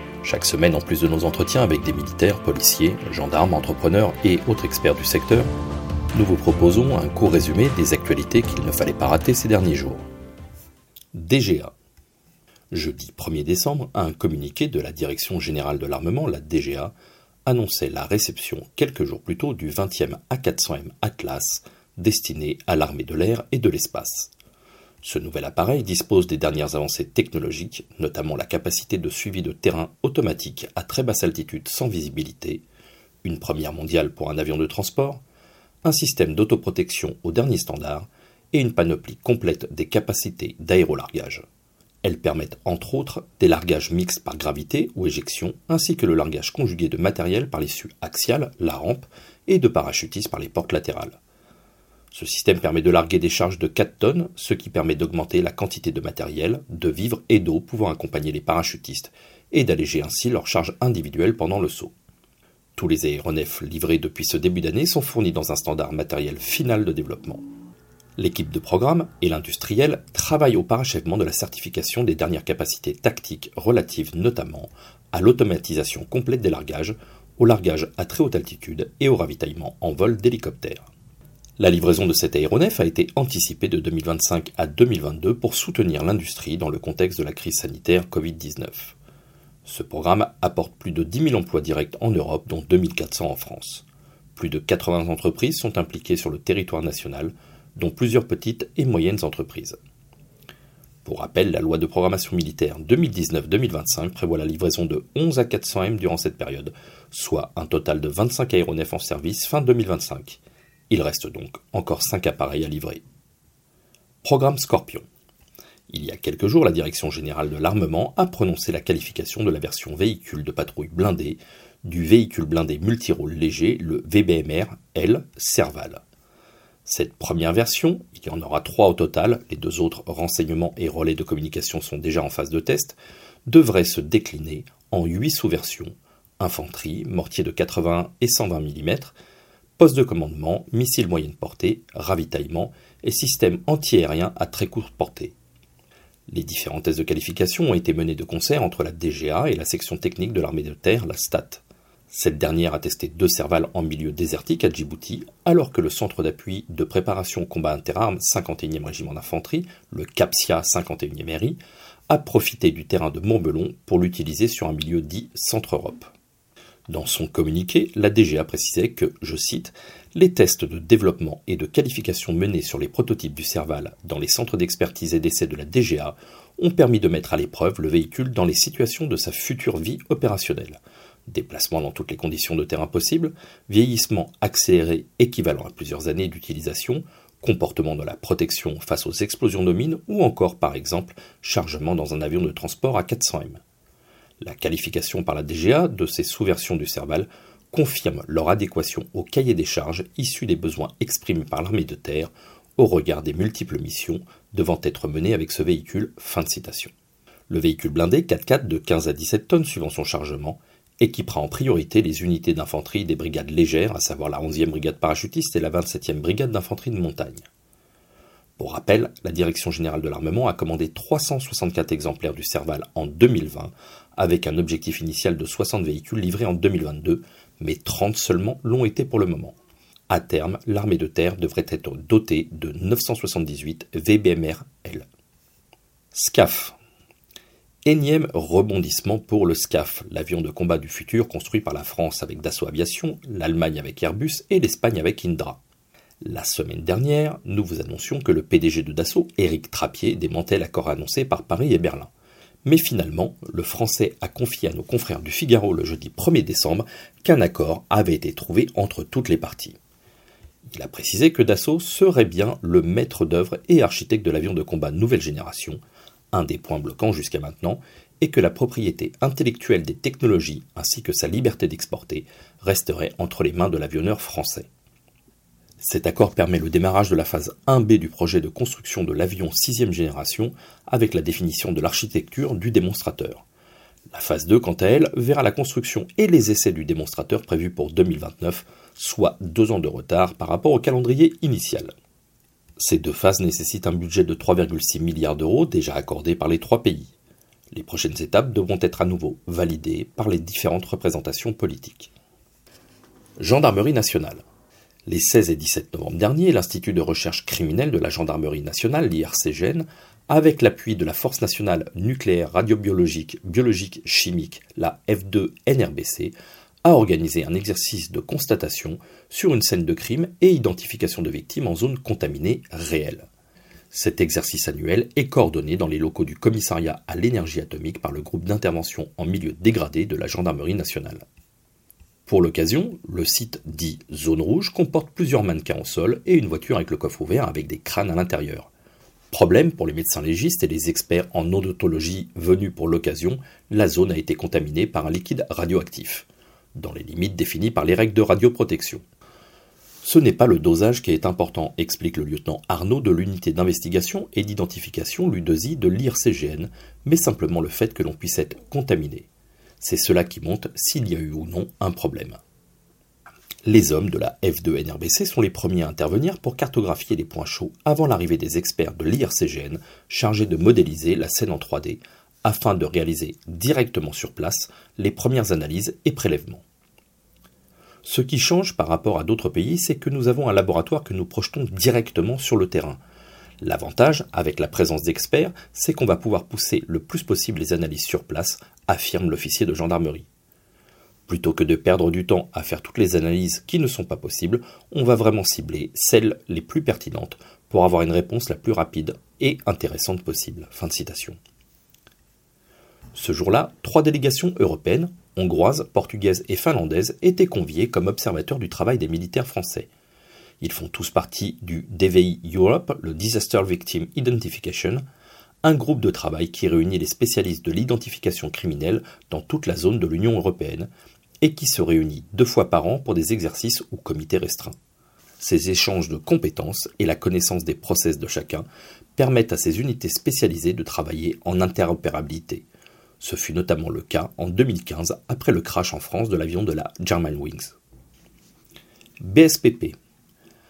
Chaque semaine, en plus de nos entretiens avec des militaires, policiers, gendarmes, entrepreneurs et autres experts du secteur, nous vous proposons un court résumé des actualités qu'il ne fallait pas rater ces derniers jours. DGA. Jeudi 1er décembre, un communiqué de la Direction générale de l'armement, la DGA, annonçait la réception quelques jours plus tôt du 20e A400M Atlas destiné à l'armée de l'air et de l'espace. Ce nouvel appareil dispose des dernières avancées technologiques, notamment la capacité de suivi de terrain automatique à très basse altitude sans visibilité, une première mondiale pour un avion de transport, un système d'autoprotection au dernier standard et une panoplie complète des capacités d'aérolargage. Elles permettent entre autres des largages mixtes par gravité ou éjection, ainsi que le largage conjugué de matériel par l'issue axiale, la rampe, et de parachutistes par les portes latérales. Ce système permet de larguer des charges de 4 tonnes, ce qui permet d'augmenter la quantité de matériel, de vivres et d'eau pouvant accompagner les parachutistes, et d'alléger ainsi leurs charges individuelles pendant le saut. Tous les aéronefs livrés depuis ce début d'année sont fournis dans un standard matériel final de développement. L'équipe de programme et l'industriel travaillent au parachèvement de la certification des dernières capacités tactiques relatives notamment à l'automatisation complète des largages, au largage à très haute altitude et au ravitaillement en vol d'hélicoptères. La livraison de cet aéronef a été anticipée de 2025 à 2022 pour soutenir l'industrie dans le contexte de la crise sanitaire Covid-19. Ce programme apporte plus de 10 000 emplois directs en Europe, dont 2400 en France. Plus de 80 entreprises sont impliquées sur le territoire national, dont plusieurs petites et moyennes entreprises. Pour rappel, la loi de programmation militaire 2019-2025 prévoit la livraison de 11 à 400 M durant cette période, soit un total de 25 aéronefs en service fin 2025. Il reste donc encore 5 appareils à livrer. Programme Scorpion. Il y a quelques jours, la Direction générale de l'armement a prononcé la qualification de la version véhicule de patrouille blindée du véhicule blindé multirôle léger, le VBMR L Serval. Cette première version, il y en aura trois au total, les deux autres renseignements et relais de communication sont déjà en phase de test, devrait se décliner en huit sous-versions infanterie, mortier de 80 et 120 mm, poste de commandement, missiles moyenne portée, ravitaillement et système antiaérien à très courte portée. Les différents tests de qualification ont été menés de concert entre la DGA et la section technique de l'armée de terre, la STAT. Cette dernière a testé deux Serval en milieu désertique à Djibouti, alors que le centre d'appui de préparation combat interarmes 51e régiment d'infanterie, le CAPSIA 51e RI, a profité du terrain de Montbelon pour l'utiliser sur un milieu dit Centre-Europe. Dans son communiqué, la DGA précisait que, je cite, les tests de développement et de qualification menés sur les prototypes du Serval dans les centres d'expertise et d'essai de la DGA ont permis de mettre à l'épreuve le véhicule dans les situations de sa future vie opérationnelle déplacement dans toutes les conditions de terrain possibles, vieillissement accéléré équivalent à plusieurs années d'utilisation, comportement de la protection face aux explosions de mines ou encore par exemple chargement dans un avion de transport à 400M. La qualification par la DGA de ces sous-versions du Serval confirme leur adéquation au cahier des charges issu des besoins exprimés par l'armée de terre au regard des multiples missions devant être menées avec ce véhicule. Fin de citation. Le véhicule blindé 4x4 de 15 à 17 tonnes suivant son chargement équipera en priorité les unités d'infanterie des brigades légères, à savoir la 11e brigade parachutiste et la 27e brigade d'infanterie de montagne. Pour rappel, la Direction générale de l'armement a commandé 364 exemplaires du Serval en 2020, avec un objectif initial de 60 véhicules livrés en 2022, mais 30 seulement l'ont été pour le moment. À terme, l'armée de terre devrait être dotée de 978 VBMR-L. SCAF, Énième rebondissement pour le SCAF, l'avion de combat du futur construit par la France avec Dassault Aviation, l'Allemagne avec Airbus et l'Espagne avec Indra. La semaine dernière, nous vous annoncions que le PDG de Dassault, Éric Trappier, démentait l'accord annoncé par Paris et Berlin. Mais finalement, le Français a confié à nos confrères du Figaro le jeudi 1er décembre qu'un accord avait été trouvé entre toutes les parties. Il a précisé que Dassault serait bien le maître d'œuvre et architecte de l'avion de combat nouvelle génération, un des points bloquants jusqu'à maintenant, est que la propriété intellectuelle des technologies ainsi que sa liberté d'exporter resterait entre les mains de l'avionneur français. Cet accord permet le démarrage de la phase 1B du projet de construction de l'avion 6 génération avec la définition de l'architecture du démonstrateur. La phase 2, quant à elle, verra la construction et les essais du démonstrateur prévus pour 2029, soit deux ans de retard par rapport au calendrier initial. Ces deux phases nécessitent un budget de 3,6 milliards d'euros déjà accordé par les trois pays. Les prochaines étapes devront être à nouveau validées par les différentes représentations politiques. Gendarmerie nationale. Les 16 et 17 novembre dernier, l'Institut de recherche criminelle de la Gendarmerie nationale, l'IRCGN, avec l'appui de la Force nationale nucléaire radiobiologique biologique chimique, la F2 -NRBC, a organisé un exercice de constatation sur une scène de crime et identification de victimes en zone contaminée réelle. Cet exercice annuel est coordonné dans les locaux du commissariat à l'énergie atomique par le groupe d'intervention en milieu dégradé de la gendarmerie nationale. Pour l'occasion, le site dit Zone Rouge comporte plusieurs mannequins au sol et une voiture avec le coffre ouvert avec des crânes à l'intérieur. Problème pour les médecins légistes et les experts en odontologie venus pour l'occasion, la zone a été contaminée par un liquide radioactif, dans les limites définies par les règles de radioprotection. Ce n'est pas le dosage qui est important, explique le lieutenant Arnaud de l'unité d'investigation et d'identification l'U2I de l'IRCGN, mais simplement le fait que l'on puisse être contaminé. C'est cela qui monte s'il y a eu ou non un problème. Les hommes de la F2NRBC sont les premiers à intervenir pour cartographier les points chauds avant l'arrivée des experts de l'IRCGN chargés de modéliser la scène en 3D afin de réaliser directement sur place les premières analyses et prélèvements. Ce qui change par rapport à d'autres pays, c'est que nous avons un laboratoire que nous projetons directement sur le terrain. L'avantage, avec la présence d'experts, c'est qu'on va pouvoir pousser le plus possible les analyses sur place, affirme l'officier de gendarmerie. Plutôt que de perdre du temps à faire toutes les analyses qui ne sont pas possibles, on va vraiment cibler celles les plus pertinentes pour avoir une réponse la plus rapide et intéressante possible. Ce jour-là, trois délégations européennes, hongroises, portugaises et finlandaises étaient conviées comme observateurs du travail des militaires français. Ils font tous partie du DVI Europe, le Disaster Victim Identification, un groupe de travail qui réunit les spécialistes de l'identification criminelle dans toute la zone de l'Union européenne et qui se réunit deux fois par an pour des exercices ou comités restreints. Ces échanges de compétences et la connaissance des process de chacun permettent à ces unités spécialisées de travailler en interopérabilité, ce fut notamment le cas en 2015 après le crash en France de l'avion de la Germanwings. BSPP.